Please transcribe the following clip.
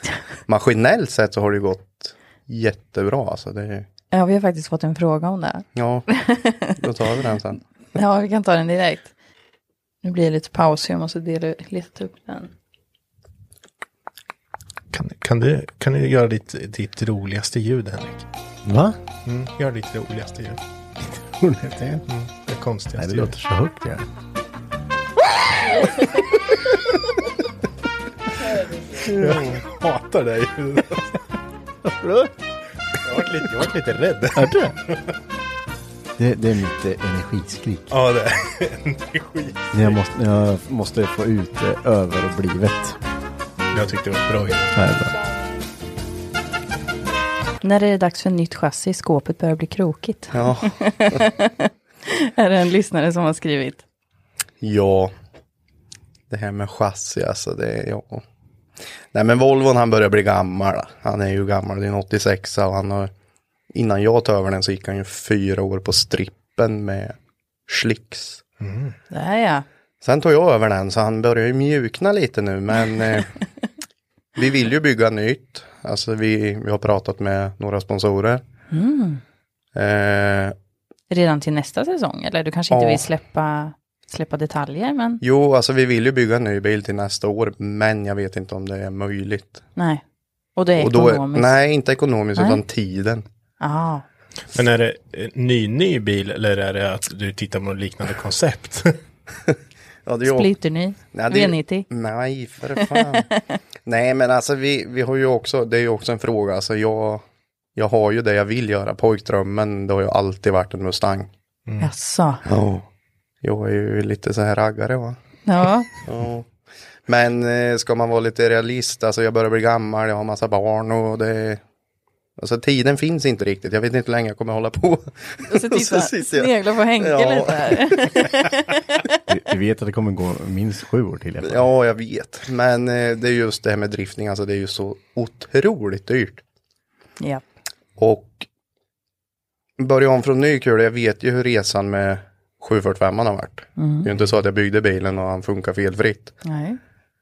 maskinellt sett så har det ju gått jättebra alltså. Det, Ja, vi har faktiskt fått en fråga om det. ja, då tar vi den sen. Ja, vi kan ta den direkt. Nu blir det lite paus, så jag måste dela, leta upp den. Kan, kan, du, kan du göra ditt, ditt roligaste ljud, Henrik? Va? Mm, gör ditt roligaste ljud. Mm, Nej, Det konstigaste det ljudet. låter så högt det här. Jag hatar dig. Jag vart lite, jag vart lite rädd. Hörde du det? det? Det är mitt eh, energiskrik. Ja, det är skit. När jag måste, när jag måste få ut eh, överblivet. Jag tyckte det var ett bra ljud. Det här är bra. När är det dags för nytt chassi? Skåpet börjar bli krokigt. Ja. Är det en lyssnare som har skrivit? Ja, det här med chassi alltså, det är ja. Nej men Volvon han börjar bli gammal. Han är ju gammal, det är en 86 och han har, innan jag tog över den så gick han ju fyra år på strippen med slicks. Där ja. Sen tog jag över den så han börjar ju mjukna lite nu men eh, vi vill ju bygga nytt. Alltså vi, vi har pratat med några sponsorer. Eh, Redan till nästa säsong? Eller du kanske inte Ja. vill släppa, släppa detaljer, men jo, alltså vi vill ju bygga en ny bil till nästa år men jag vet inte om det är möjligt. nej. Och det är Och då är- ekonomiskt? nej, inte ekonomiskt Nej. utan tiden. Ja. Men är det en ny, ny bil eller är det att du tittar på något liknande koncept? Ja, det är ju- Splitterny? Nej, det är- V90? Nej, för fan. nej, men alltså vi, vi har ju också, det är ju också en fråga, alltså jag, jag har ju det jag vill göra. Pojkdrömmen, det har ju alltid varit en Mustang. Mm. Jaså? Ja. Jag är ju lite så här raggare va. Ja. Ja. Men eh, ska man vara lite realist, alltså jag börjar bli gammal, jag har massa barn och det Alltså tiden finns inte riktigt, jag vet inte hur länge jag kommer hålla på. Och så Och så titta, sitter jag. snegla på Henke Ja. lite här. Du- Du vet att det kommer gå minst sju år till. i alla fall. Ja, jag vet. Men eh, det är just det här med driftning, alltså det är ju så otroligt dyrt. ja. Och börja om från ny kula, jag vet ju hur resan med 745 har varit. Det är ju inte så att jag byggde bilen och han funkar felfritt. Nej.